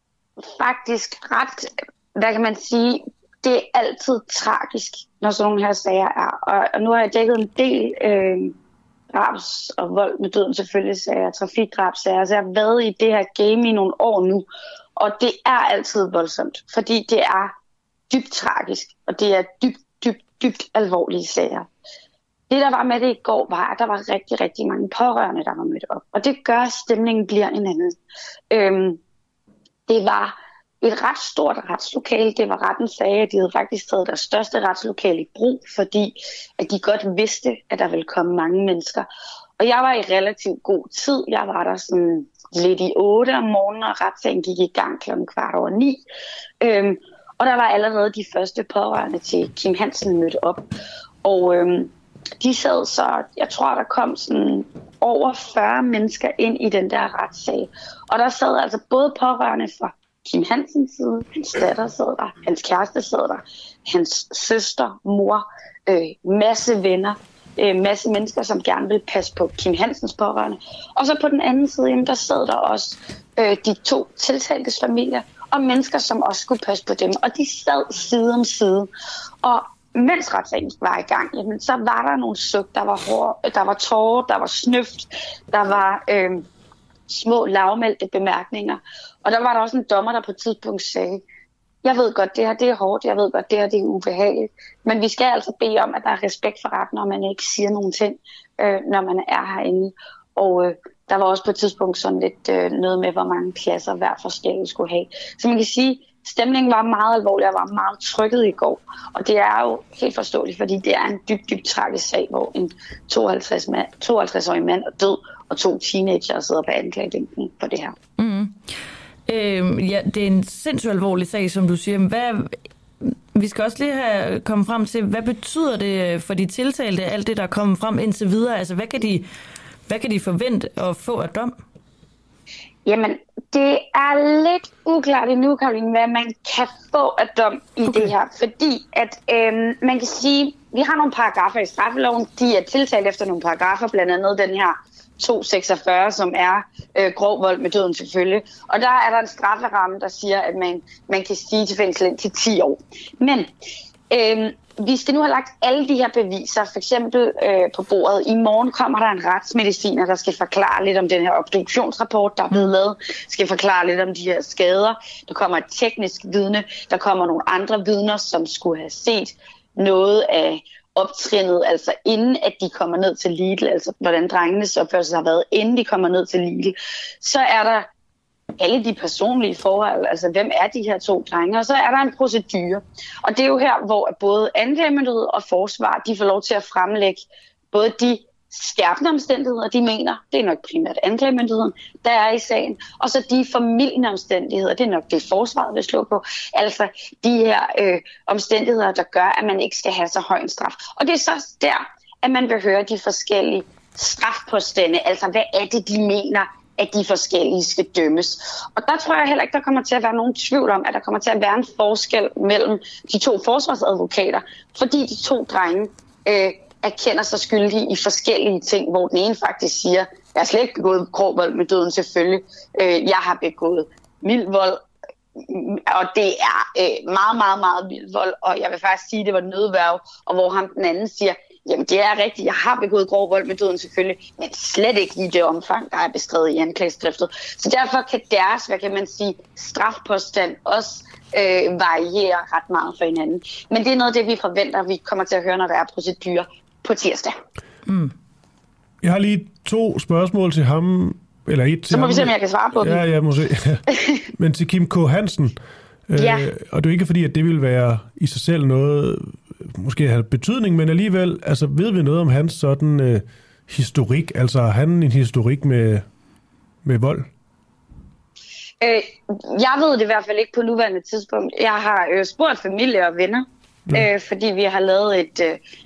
faktisk ret, hvad kan man sige, det er altid tragisk, når sådan nogle her sager er. Og, og nu har jeg dækket en del øh, drabs og vold med døden selvfølgelig sager, trafikdrabsager, så jeg har været i det her game i nogle år nu. Og det er altid voldsomt, fordi det er dybt tragisk, og det er dybt, dybt, dybt alvorlige sager. Det, der var med det i går, var, at der var rigtig, rigtig mange pårørende, der var mødt op. Og det gør, at stemningen bliver en anden. Øhm, det var et ret stort retslokale. Det var retten sagde, at de havde faktisk taget deres største retslokale i brug, fordi at de godt vidste, at der ville komme mange mennesker. Og jeg var i relativt god tid. Jeg var der sådan lidt i 8 om morgenen, og retssagen gik i gang kl. kvart over 9. Øhm, og der var allerede de første pårørende til Kim Hansen mødt op. Og øhm, de sad så, jeg tror, der kom sådan over 40 mennesker ind i den der retssag. Og der sad altså både pårørende fra Kim Hansens side, hans datter sad der, hans kæreste sad der, hans søster, mor, øh, masse venner, øh, masse mennesker, som gerne vil passe på Kim Hansens pårørende. Og så på den anden side, jamen, der sad der også øh, de to tiltaltes familier, og mennesker, som også skulle passe på dem. Og de sad side om side. Og mens retssagen var i gang, jamen, så var der nogle suk, der var hår, der var tårer, der var snøft, der var øh, små lavmældte bemærkninger. Og der var der også en dommer, der på et tidspunkt sagde, jeg ved godt, det her det er hårdt, jeg ved godt, det her det er ubehageligt, men vi skal altså bede om, at der er respekt for retten, når man ikke siger nogen ting, øh, når man er herinde. Og øh, der var også på et tidspunkt sådan lidt øh, noget med, hvor mange pladser hver forskellige skulle have. Så man kan sige, stemningen var meget alvorlig og var meget trykket i går. Og det er jo helt forståeligt, fordi det er en dybt, dybt tragisk sag, hvor en 52 mand, 52-årig mand er død, og to teenager sidder på anklagebænken på det her. Mm. Øh, ja, det er en sindssygt alvorlig sag, som du siger. Hvad, vi skal også lige have kommet frem til, hvad betyder det for de tiltalte, alt det, der er kommet frem indtil videre? Altså, hvad kan de, hvad kan de forvente at få af dom? Jamen, det er lidt uklart endnu, Karoline, hvad man kan få af dom i okay. det her. Fordi at øhm, man kan sige, vi har nogle paragrafer i straffeloven, de er tiltalt efter nogle paragrafer, blandt andet den her 246, som er øh, grov vold med døden til følge. Og der er der en strafferamme, der siger, at man, man kan stige til fængsel til 10 år. Men øh, vi skal nu have lagt alle de her beviser, for eksempel øh, på bordet. I morgen kommer der en retsmediciner, der skal forklare lidt om den her obduktionsrapport, der er blevet lavet, skal forklare lidt om de her skader. Der kommer et teknisk vidne, der kommer nogle andre vidner, som skulle have set noget af optrinnet, altså inden at de kommer ned til Lidl, altså hvordan drengenes opførsel har været, inden de kommer ned til Lidl, så er der alle de personlige forhold, altså hvem er de her to drenge, og så er der en procedure. Og det er jo her, hvor både anklagemyndighed og forsvar, de får lov til at fremlægge både de skærpende omstændigheder, de mener, det er nok primært anklagemyndigheden, der er i sagen, og så de formidlende omstændigheder, det er nok det forsvaret vil slå på, altså de her øh, omstændigheder, der gør, at man ikke skal have så høj en straf. Og det er så der, at man vil høre de forskellige strafpåstande, altså hvad er det, de mener, at de forskellige skal dømmes. Og der tror jeg heller ikke, der kommer til at være nogen tvivl om, at der kommer til at være en forskel mellem de to forsvarsadvokater, fordi de to drenge øh, erkender sig skyldige i forskellige ting, hvor den ene faktisk siger, jeg har slet ikke begået grov vold med døden selvfølgelig, øh, jeg har begået mild vold, mm, og det er øh, meget, meget, meget mild vold, og jeg vil faktisk sige, at det var nødværv, og hvor ham den anden siger, Jamen, det er rigtigt. Jeg har begået grov vold med døden selvfølgelig, men slet ikke i det omfang, der er beskrevet i anklageskriftet. Så derfor kan deres, hvad kan man sige, strafpåstand også øh, variere ret meget for hinanden. Men det er noget af det, vi forventer, vi kommer til at høre, når der er procedurer på tirsdag. Mm. Jeg har lige to spørgsmål til ham, eller et til Så må ham. vi se, om jeg kan svare på ja, dem. Ja, må se. Men til Kim K. Hansen, ja. øh, og det er ikke fordi, at det vil være i sig selv noget, måske have betydning, men alligevel, altså ved vi noget om hans sådan øh, historik? Altså har han en historik med, med vold? Øh, jeg ved det i hvert fald ikke på nuværende tidspunkt. Jeg har øh, spurgt familie og venner, ja. øh, fordi vi har lavet et, øh,